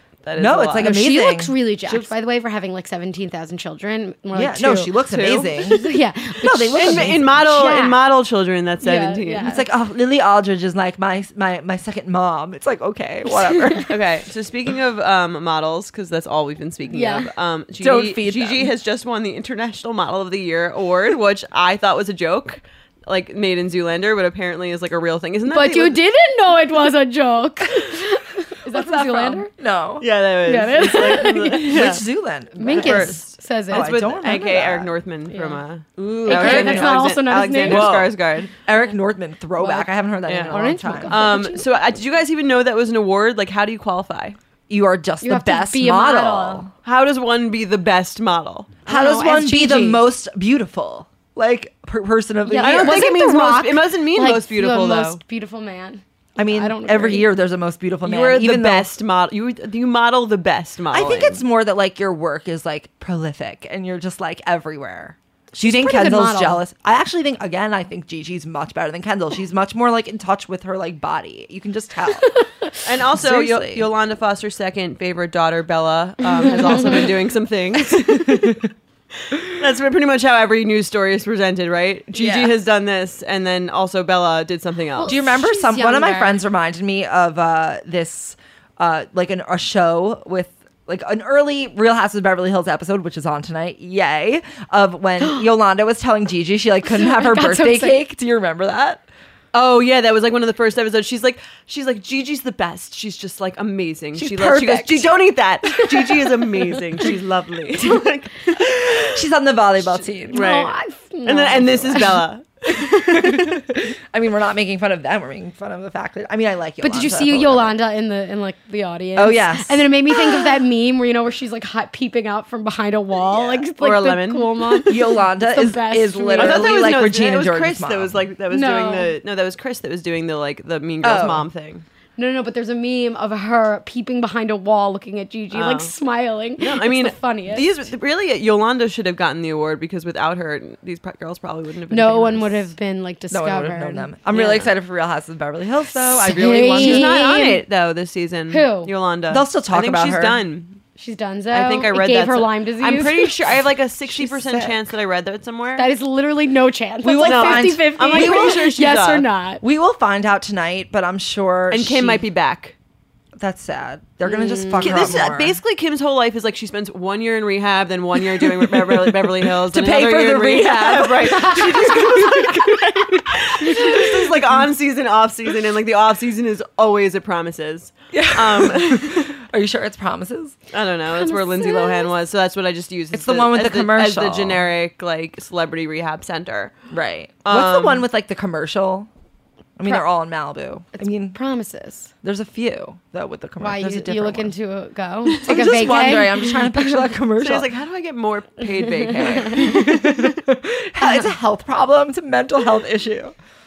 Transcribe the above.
that is No, a it's lot. like a- No, she Amazing. looks really jacked, by the way, for having like seventeen thousand children. More good. Yeah, like no, two. she looks Two. amazing. yeah, No, they look in, amazing. in model Yeah. in model children. That's seventeen. yeah. It's like oh, Lily Aldridge is like my my my second mom. It's like okay, whatever. Okay, so speaking of um, models, because that's all we've been speaking Yeah. of. Um, Gigi, Don't feed Gigi them. has just won the International Model of the Year award, which I thought was a joke, like made in Zoolander, but apparently is like a real thing. Isn't that? But the- you didn't know it was a joke. Is that from Zoolander? Um, No. Yeah, that Get was. it? Which Zoolander? Minkus First. says it. Oh, That's I with don't remember AKA that. Eric Northman from uh, Ooh, Alexander- AKA that's not also known as Alexander name. Whoa. Skarsgård. Eric Northman throwback. Well, I haven't heard that yeah. name in a long Orange time. Mocha. Um, so uh, did you guys even know that was an award? Like, how do you qualify? you are just You the have to best be a model. model. How does one be the best model? How I does don't know, one ask be the Gigi. most beautiful? Like per- person of the Yeah, year. I don't Wasn't think it means The most. Rock, It doesn't mean like, most beautiful the though. most beautiful man. I mean, I don't every agree. year there's a most beautiful man. you are the even though- best model. You you model the best model. I think it's more that like your work is like prolific and you're just like everywhere. Do you think pretty good Kendall's model. jealous? I actually think again. I think Gigi's much better than Kendall. She's much more like in touch with her like body. You can just tell. and also Yo- Seriously. Yolanda Foster's second favorite daughter Bella um, has also been doing some things. That's pretty much how every news story is presented, right? Gigi Yeah. has done this, and then also Bella did something else. Do you remember She's some? One of my younger. friends reminded me of uh, this, uh, like an, a show with like an early Real Houses of Beverly Hills episode, which is on tonight. Yay! Of when Yolanda was telling Gigi she like couldn't have her got so birthday excited. cake. Do you remember that? Oh yeah, that was like one of the first episodes. She's like, she's like, Gigi's the best. She's just like amazing. She's she loves. She goes, perfect. "Gigi, don't eat that. Gigi is amazing. She's lovely. Like, She's on the volleyball team. right. No, I- no. and then, and this is Bella. I mean, we're not making fun of them. We're making fun of the fact that I mean, I like But Yolanda. did you see whatever. Yolanda in the in like the audience? Oh, yes. And then it made me think of that meme where you know where she's like hot peeping out from behind a wall, like like Or a the lemon. cool mom. It's Yolanda the is, best is for me. I thought literally that was like no, Regina that was George's Chris mom. that was like that was No. doing the no, that was Chris that was doing the like the Mean Girls Oh. mom thing. No, no, no, but there's a meme of her peeping behind a wall, looking at Gigi, Oh. like smiling. No, I It's mean the funniest. These really Yolanda should have gotten the award because without her, these pro- girls probably wouldn't have. been no one famous. would have been like no discovered. one would have known them. I'm really Yeah. excited for Real Houses of Beverly Hills, though. I really want. Same. She's not on it though this season. Who? Yolanda? They'll still I talk think about she's her. done. She's done. I Oh, think I read it gave that. her some- Lyme disease. I'm pretty sure. I have like a sixty percent sick. chance that I read that somewhere. that is literally no chance. We We will That's find- like 50 50. I'm, like, pretty sure she's yes or off. not. We will find out tonight, but I'm sure. and Kim she- might be back. That's sad. They're gonna just fuck Ki- her This uh, up more. basically Kim's whole life is like she spends one year in rehab, then one year doing Beverly, Beverly Hills To then pay another for year the in right? She just goes, like, she just is like on season, off season, and like the off season is always at promises. Yeah. Um, Are you sure it's promises? I don't know. That's where Lindsay Lohan was, so that's what I just used. It's the one with as the as the commercial. generic like celebrity rehab center. Right. What's the Um, one with like the commercial? I mean, Pro- they're all in Malibu. I mean, Promises. there's a few though with the commercial. Why There's a you, different you look one. into a go? Take I'm a just vacay? wondering. I'm just trying to picture that So I commercial. was like, how do I get more paid vacay? it's a health problem. It's a mental health issue.